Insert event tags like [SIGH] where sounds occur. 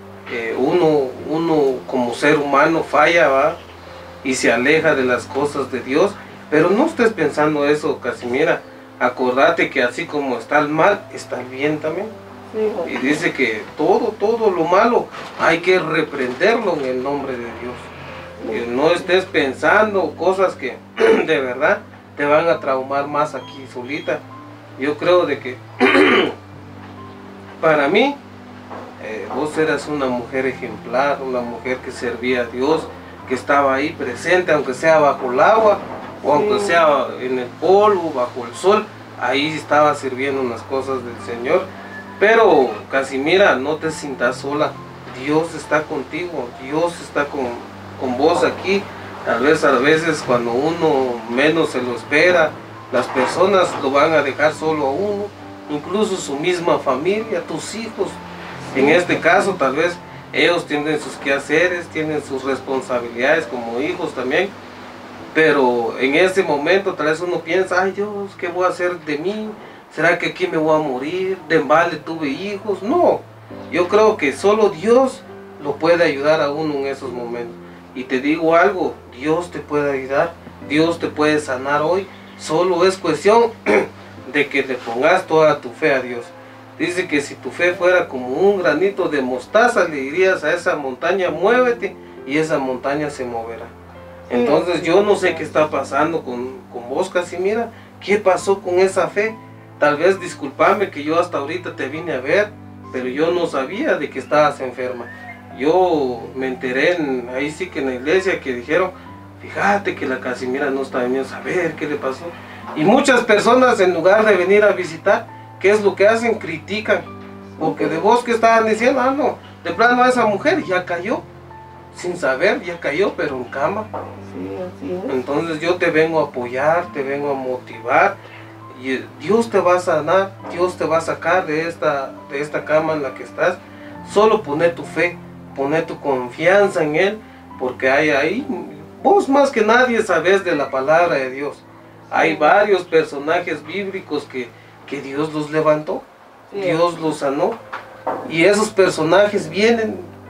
eh, uno, uno como ser humano falla, ¿va? Y se aleja de las cosas de Dios. Pero no estés pensando eso, Casimira. acordate que así como está el mal, está el bien también. Sí, Y dice que todo, todo lo malo hay que reprenderlo en el nombre de Dios. Que no estés pensando cosas que [CLEARS THROAT] de verdad te van a traumar más aquí solita. Yo creo de que [CLEARS THROAT] para mí eh, vos eras una mujer ejemplar, una mujer que servía a Dios, que estaba ahí presente, aunque sea bajo el agua o aunque Sí. sea en el polvo, bajo el sol, ahí estaba sirviendo unas cosas del Señor. Pero Casimira, no te sientas sola. Dios está contigo, Dios está con, con vos aquí. Tal vez a veces cuando uno menos se lo espera, las personas lo van a dejar solo a uno, incluso su misma familia, tus hijos. En este caso tal vez ellos tienen sus quehaceres, tienen sus responsabilidades como hijos también. Pero en ese momento tal vez uno piensa, ay Dios, ¿qué voy a hacer de mí? ¿Será que aquí me voy a morir? ¿De vale tuve hijos? No, yo creo que solo Dios lo puede ayudar a uno en esos momentos. Y te digo algo, Dios te puede ayudar, Dios te puede sanar hoy. Solo es cuestión [CLEARS THROAT] de que le pongas toda tu fe a Dios. Dice que si tu fe fuera como un granito de mostaza, le dirías a esa montaña, muévete, y esa montaña se moverá. Entonces yo no sé qué está pasando con, con vos, Casimira. ¿Qué pasó con esa fe? Tal vez disculpame que yo hasta ahorita te vine a ver, pero yo no sabía de que estabas enferma. Yo me enteré en- ahí sí que en la iglesia que dijeron, fíjate que la Casimira no está veniendo a saber qué le pasó. Y muchas personas en lugar de venir a visitar, ¿qué es lo que hacen? Critican. Porque de vos que estaban diciendo, ah no, de plano esa mujer ya cayó, sin saber, ya cayó, pero en cama. sí, así es. Entonces yo te vengo a apoyar, te vengo a motivar y Dios te va a sanar, Dios te va a sacar de esta, de esta cama en la que estás. Solo poner tu fe, poner tu confianza en Él, porque hay ahí, vos más que nadie sabes de la palabra de Dios. Hay varios personajes bíblicos que, que Dios los levantó, Sí, Dios los sanó. Y esos personajes vienen